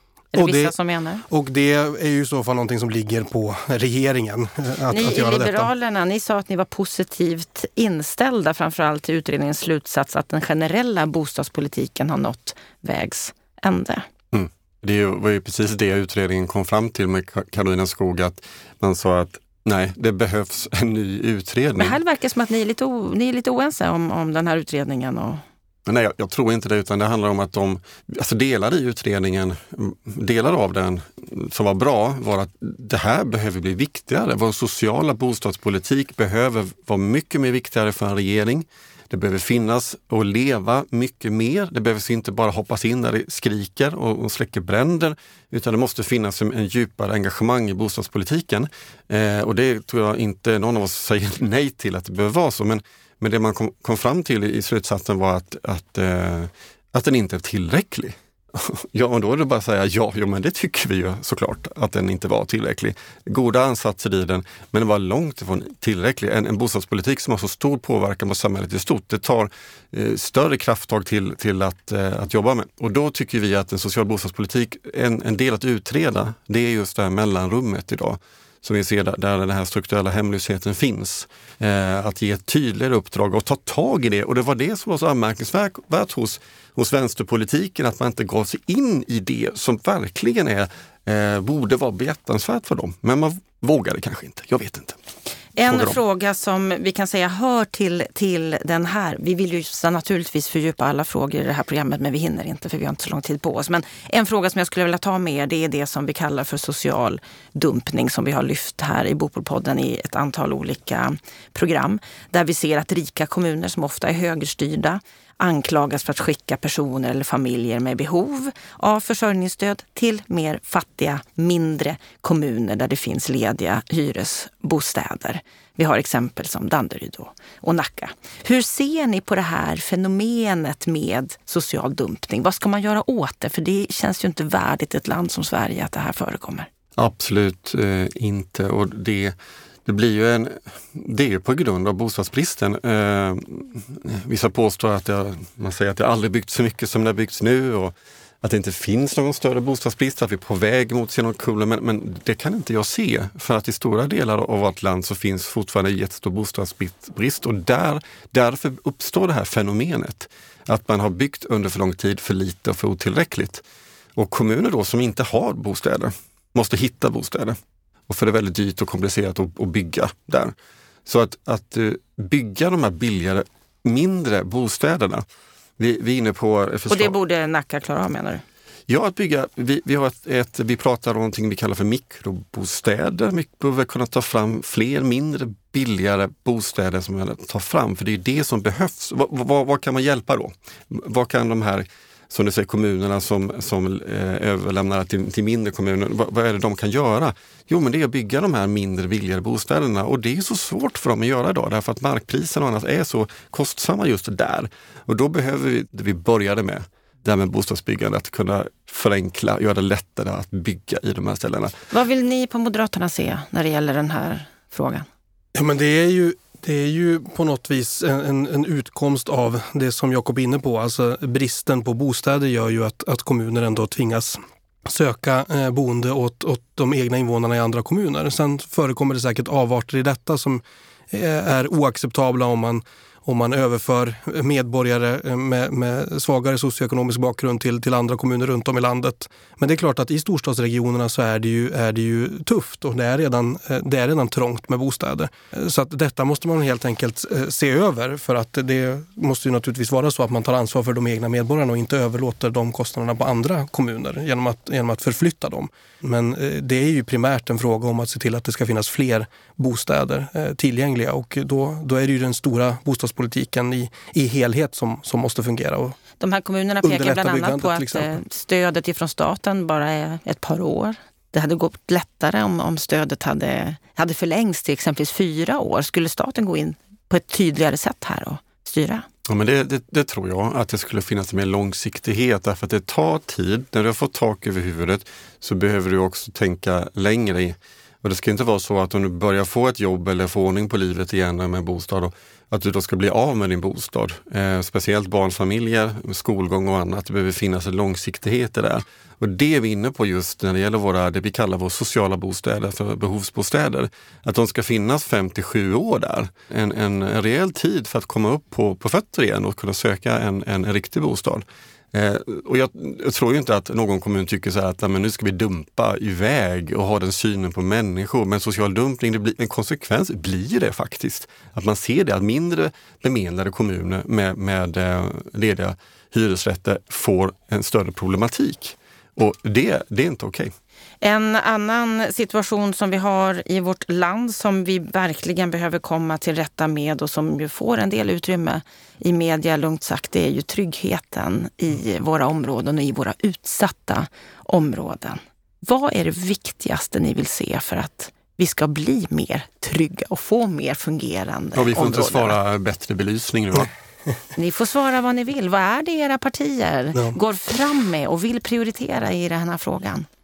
Är det, och vissa som menar. Och det är ju i så fall någonting som ligger på regeringen. Eh, att, ni att göra i Liberalerna, detta. ni sa att ni var positivt inställda framförallt till utredningens slutsats att den generella bostadspolitiken har nått vägs ände. Mm. Det var ju precis det utredningen kom fram till med Karolina Skog, att man sa att Nej, det behövs en ny utredning. Men här verkar det som att ni är lite, o, ni är lite oense om, om den här utredningen. Och... Nej, jag, jag, tror inte det, utan det handlar om att de, alltså delar i utredningen, delar av den som var bra var att det här behöver bli viktigare. Vår sociala bostadspolitik behöver vara mycket mer viktigare för en regering. Det behöver finnas och leva mycket mer. Det behövs inte bara hoppas in när det skriker och, och släcker bränder, utan det måste finnas en, en djupare engagemang i bostadspolitiken. Eh, och det tror jag inte någon av oss säger nej till att det behöver vara så. Men, men det man kom, kom fram till i, slutsatsen var att, att, eh, att den inte är tillräcklig. Ja, och då är det bara att säga ja, jo, men det tycker vi ju såklart att den inte var tillräcklig. Goda ansatser i den, men den var långt ifrån tillräcklig. En, en bostadspolitik som har så stor påverkan på samhället i stort, det tar eh, större krafttag till, till att, eh, att jobba med. Och då tycker vi att en social bostadspolitik, en, en del att utreda, det är just det här mellanrummet idag som vi ser där, den här strukturella hemlösheten finns. Eh, att ge ett tydligare uppdrag och ta tag i det. Och det var det som var så anmärkningsvärt hos, hos vänsterpolitiken, att man inte gav sig in i det som verkligen är, eh, borde vara behjärtansvärt för dem. Men man vågade kanske inte, jag vet inte. En fråga, fråga som vi kan säga hör till, till den här. Vi vill ju naturligtvis fördjupa alla frågor i det här programmet men vi hinner inte för vi har inte så lång tid på oss. Men en fråga som jag skulle vilja ta med er det är det som vi kallar för social dumpning som vi har lyft här i Bopolpodden i ett antal olika program. Där vi ser att rika kommuner som ofta är högerstyrda anklagas för att skicka personer eller familjer med behov av försörjningsstöd till mer fattiga, mindre kommuner där det finns lediga hyresbostäder. Vi har exempel som Danderyd och Nacka. Hur ser ni på det här fenomenet med social dumpning? Vad ska man göra åt det? För det känns ju inte värdigt ett land som Sverige att det här förekommer. Absolut eh, inte. Och det det blir ju en, det är ju på grund av bostadsbristen. Eh, vissa påstår att jag, man säger att det aldrig byggts så mycket som det har byggts nu och att det inte finns någon större bostadsbrist, att vi är på väg mot Sienokullen. Men, men det kan inte jag se för att i stora delar av vårt land så finns fortfarande jättestor bostadsbrist och där, därför uppstår det här fenomenet att man har byggt under för lång tid för lite och för otillräckligt. Och kommuner då som inte har bostäder måste hitta bostäder. Och för det är väldigt dyrt och komplicerat att, att bygga där. Så att, att eh, bygga de här billigare, mindre bostäderna. Vi, vi är inne på... Förslag. Och det borde Nacka klara av menar du? Ja, att bygga. Vi, vi, har ett, ett, vi pratar om någonting vi kallar för mikrobostäder. Vi behöver kunna ta fram fler mindre billigare bostäder som vi tar fram, för det är det som behövs. Vad, vad, vad kan man hjälpa då? Vad kan de här som du säger, kommunerna som, som eh, överlämnar till, till mindre kommuner. Vad, vad, är det de kan göra? Jo, men det är att bygga de här mindre, billigare bostäderna och det är så svårt för dem att göra idag därför att markpriserna och annat är så kostsamma just där. Och då behöver vi, det vi började med, det här med bostadsbyggande, att kunna förenkla, göra det lättare att bygga i de här ställena. Vad vill ni på Moderaterna se när det gäller den här frågan? Ja, men det är ju det är ju på något vis en, en utkomst av det som Jakob är inne på. Alltså bristen på bostäder gör ju att, att kommuner ändå tvingas söka eh, boende åt, åt de egna invånarna i andra kommuner. Sen förekommer det säkert avarter i detta som eh, är oacceptabla om man om man överför medborgare med, med, svagare socioekonomisk bakgrund till, till andra kommuner runt om i landet. Men det är klart att i storstadsregionerna så är det ju, är det ju tufft och det är, redan, eh, det är redan trångt med bostäder. Eh, så att detta måste man helt enkelt eh, se över för att det måste ju naturligtvis vara så att man tar ansvar för de egna medborgarna och inte överlåter de kostnaderna på andra kommuner genom att, genom att förflytta dem. Men eh, det är ju primärt en fråga om att se till att det ska finnas fler bostäder eh, tillgängliga och då, då är det ju den stora bostadspolitiken i, i helhet som, som måste fungera. Och De här kommunerna pekar bland annat på att eh, stödet ifrån staten bara är ett par år. Det hade gått lättare om, om stödet hade, hade förlängts till exempelvis fyra år. Skulle staten gå in på ett tydligare sätt här och styra? Ja, men det, det, det, tror jag, att det skulle finnas mer långsiktighet därför att det tar tid. När du har fått tak över huvudet så behöver du också tänka längre Och det ska inte vara så att om du börjar få ett jobb eller få ordning på livet igen med bostad, att du då ska bli av med din bostad. Eh, speciellt barnfamiljer, skolgång och annat. Det behöver finnas en långsiktighet i det. Och det är vi inne på just när det gäller våra, det vi kallar våra sociala bostäder, för behovsbostäder. Att de ska finnas 57 år där. En, en, en rejäl tid för att komma upp på, på fötter igen och kunna söka en, en, en riktig bostad. Eh, och jag, jag, tror ju inte att någon kommun tycker så att men nu ska vi dumpa iväg och ha den synen på människor. Men social dumpning, det blir, en konsekvens blir det faktiskt. Att man ser det, att mindre bemedlade kommuner med, med eh, lediga hyresrätter får en större problematik. Och det, det är inte okej. Okay. En annan situation som vi har i vårt land som vi verkligen behöver komma till rätta med och som ju får en del utrymme i media, lugnt sagt, det är ju tryggheten i våra områden och i våra utsatta områden. Vad är det viktigaste ni vill se för att vi ska bli mer trygga och få mer fungerande ja, Vi får områden. inte svara bättre belysning nu Ni får svara vad ni vill. Vad är det era partier ja. går fram med och vill prioritera i den här frågan?